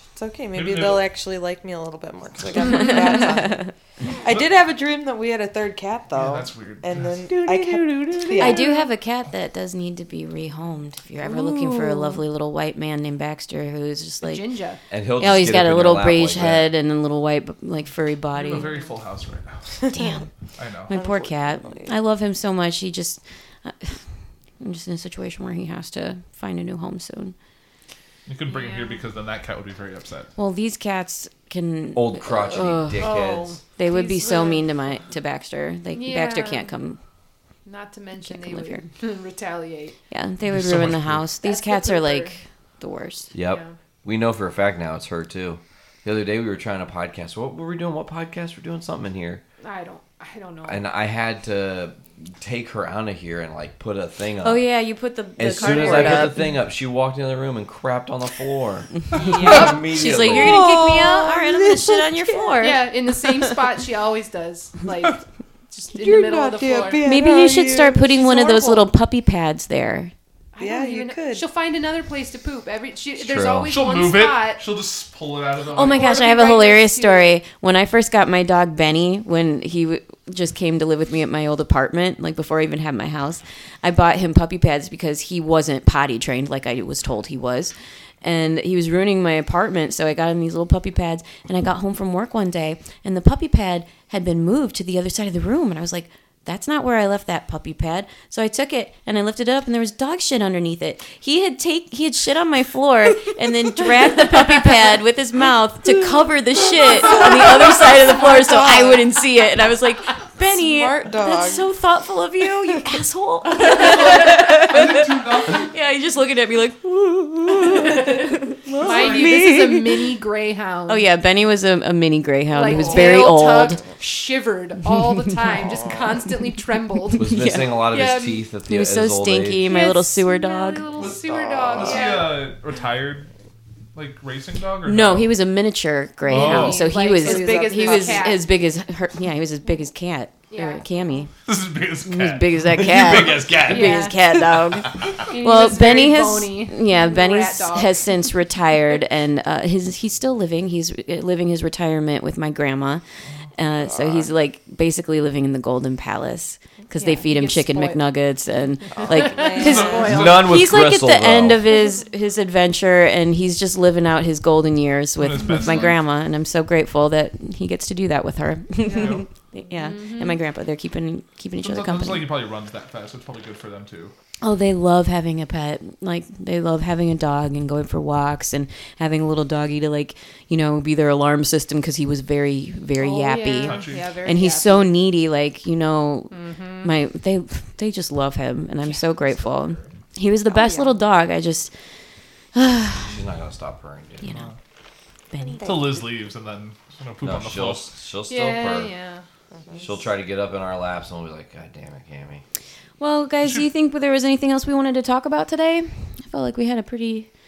It's okay. Maybe, Maybe they'll they'll- actually like me a little bit more 'cause I got more cats on. I did have a dream that we had a third cat, though. Yeah, that's weird. Oh, And then I kept. Yeah. I do have a cat that does need to be rehomed. If you're ever looking for a lovely little white man named Baxter, who's just like, Ginger. and he'll. oh, just he's get got up in a your little lap beige like that. head and a little white, like furry We body. have a very full house right now. Damn, I know. my poor cat. I love him so much. He just, I- I'm just in a situation where he has to find a new home soon. You couldn't bring him here because then that cat would be very upset. Well, these cats can. Old crotchety Oh, dickheads. They would be He's so the- mean to my to Baxter. Like Baxter Yeah. can't come. Not to mention they Can't come would retaliate. Yeah, they would so ruin much the poop. house. These That's the cats are pooper. like the worst. Yep. Yeah. We know for a fact now it's her too. The other day we were trying a podcast. What were we doing? What podcast? We're doing something in here, I don't. I don't know. and I had to take her out of here and like put a thing up. Oh yeah, you put the, the As soon cardboard as I put up. the thing up, she walked in the room and crapped on the floor. She's like, you're gonna kick me out. All right, I'm gonna shit on your floor. yeah, in the same spot she always does. Like just in the You're middle of not the that floor. bad. Maybe are you should start putting She's one of those horrible. little puppy pads there. I don't Yeah, you could. She'll find another place to poop. Every she, there's true. always She'll one move spot. it. She'll just pull it out of the. Oh my gosh, it'll I be have a right hilarious next to story. When I first got my dog Benny, when he w- just came to live with me at my old apartment, like before I even had my house, I bought him puppy pads because he wasn't potty trained like I was told he was. And he was ruining my apartment, so I got him these little puppy pads. And I got home from work one day, and the puppy pad had been moved to the other side of the room. And I was like, that's not where I left that puppy pad. So I took it and I lifted it up and there was dog shit underneath it. He had take he had shit on my floor and then dragged the puppy pad with his mouth to cover the shit on the other side of the floor so I wouldn't see it. And I was like, Benny, Smart dog. that's so thoughtful of you, you asshole. yeah, he's just looking at me like, Mind you, this is a mini greyhound. oh yeah, Benny was a, a mini greyhound. Like he was very tail old. tucked, shivered all the time, just constantly trembled. Was missing a lot of Yeah. his teeth at the He was at so his old age. stinky, my little sewer Yeah, dog. little sewer dog. Was yeah. he a retired, like racing dog? Or No, he was a miniature greyhound, Oh. so he Like, was as big as he his was cat. as big as her. Yeah, he was as big as cat. Yeah. Or Cammy, This is big as a he was cat. big as that cat. Big as cat. Big as cat dog. well, just Benny very has bony yeah, rat Benny dog. has since retired, and uh, his he's still living. He's uh, living his retirement with my grandma. Uh, so he's like basically living in the Golden Palace because they Yeah, feed him he's chicken spoiled. McNuggets and like his None with he's like at the gristle, though. end of his his adventure and he's just living out his golden years with, his with best my life. grandma and i'm so grateful that he gets to do that with her Yep. yeah, and my grandpa. They're keeping keeping each other Looks company. like he probably runs that fast. It's probably good for them too. Oh, they love having a pet. Like they love having a dog and going for walks and having a little doggy to like you know be their alarm system because he was very very Oh, yappy. yeah. Touchy. Yeah, very and he's so needy. Like you know, my they they just love him, and I'm so grateful. He was the best little dog. I just She's not gonna stop purring, dude. you know, Benny. Till Liz leaves, and then she's gonna poop No, on the she'll floor. she'll still Yeah, purr. yeah. She'll try to get up in our laps, and we'll be like, "God damn it, Cammy." Well, guys, do you think there was anything else we wanted to talk about today? I felt like we had a pretty.